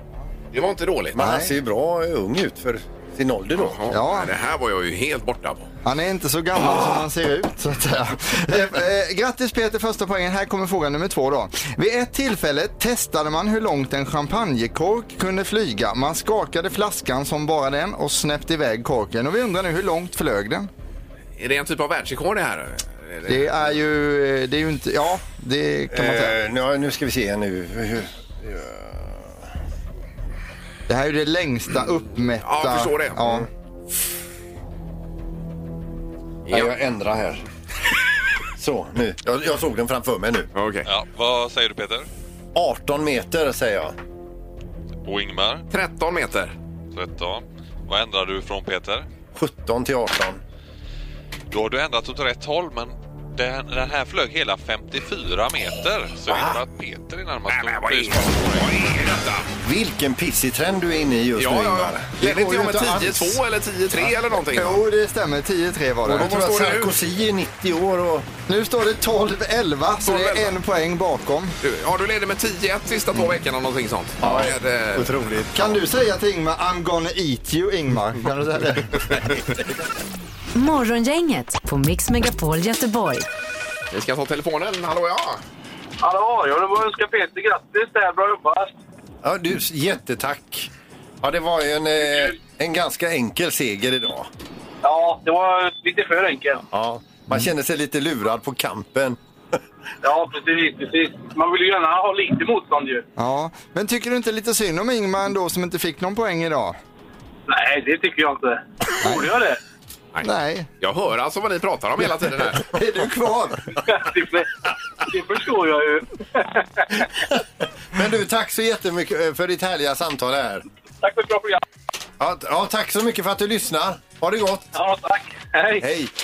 Det var inte dåligt. Men han ser ju bra ung ut för sin ålder då. Jaha, Ja. nej, Det här var jag ju helt borta på. Han är inte så gammal som han ser ut så att säga. Eh, eh, Grattis Peter, första poängen. Här kommer fråga nummer två då. Vid ett tillfälle testade man hur långt en champagnekork kunde flyga. Man skakade flaskan som bara den och snäppte iväg korken. Och vi undrar nu, hur långt flög den? Är det en typ av världsrekord det här? Är det- Det är ju, eh, det är ju inte, ja det kan man säga. Eh, nu, nu ska vi se nu. Hur- Det här är ju det längsta uppmätta. Ja, jag förstår det. Ja. Mm. Ja. Jag ändrar här. Så, nu. Jag, jag såg den framför mig nu. Okej. Ja, vad säger du Peter? 18 meter säger jag. Och Ingmar? 13 meter. 13. Vad ändrar du från Peter? 17 till 18. Då har du ändrat åt rätt håll, men den, den här flög hela 54 meter. Så det innebär att Peter är närmast Nej, men att vad är, bli vad är detta? Vilken pissig trend du är inne i just nu Ja, ja, ja. Ingmar. Ledde går inte ju jag med alls. 10-2 eller 10-3 eller någonting? Jo, det stämmer. 10-3 var Jag det. Vad tror att står det nu? Sarkozy är 90 år och... Nu står det 12-11, så det 12-11. är en poäng bakom. Du, ja, du ledde med 10-1 sista två veckorna eller någonting sånt. eh, Ja, det, Otroligt. Kan du säga till Ingmar, I'm gonna eat you Ingmar? Kan du säga det? Morgongänget på Mix Megapol Göteborg. vi ska ta telefonen. Hallå, ja. Hallå, jag vill bara önska Peter grattis där. Bra jobbat! Ja, du, jättetack. Ja, det var ju en, eh, en ganska enkel seger idag. Ja, det var lite för enkelt. Ja. Man Mm. känner sig lite lurad på kampen. Ja, precis, precis. Man vill ju gärna ha lite motstånd ju. Ja, men tycker du inte lite synd om Ingmar ändå som inte fick någon poäng idag? Nej, det tycker jag inte. Borde jag det? Nej. Jag hör alltså vad ni pratar om hela tiden här. Är du kvar? Det för- Det förstår jag ju. Men du, tack så jättemycket eh, för ditt härliga samtal här. Tack för ett bra program. Ja, t- ja, tack så mycket för att du lyssnar. Ha det gott. Ja, tack. Hej. Hej.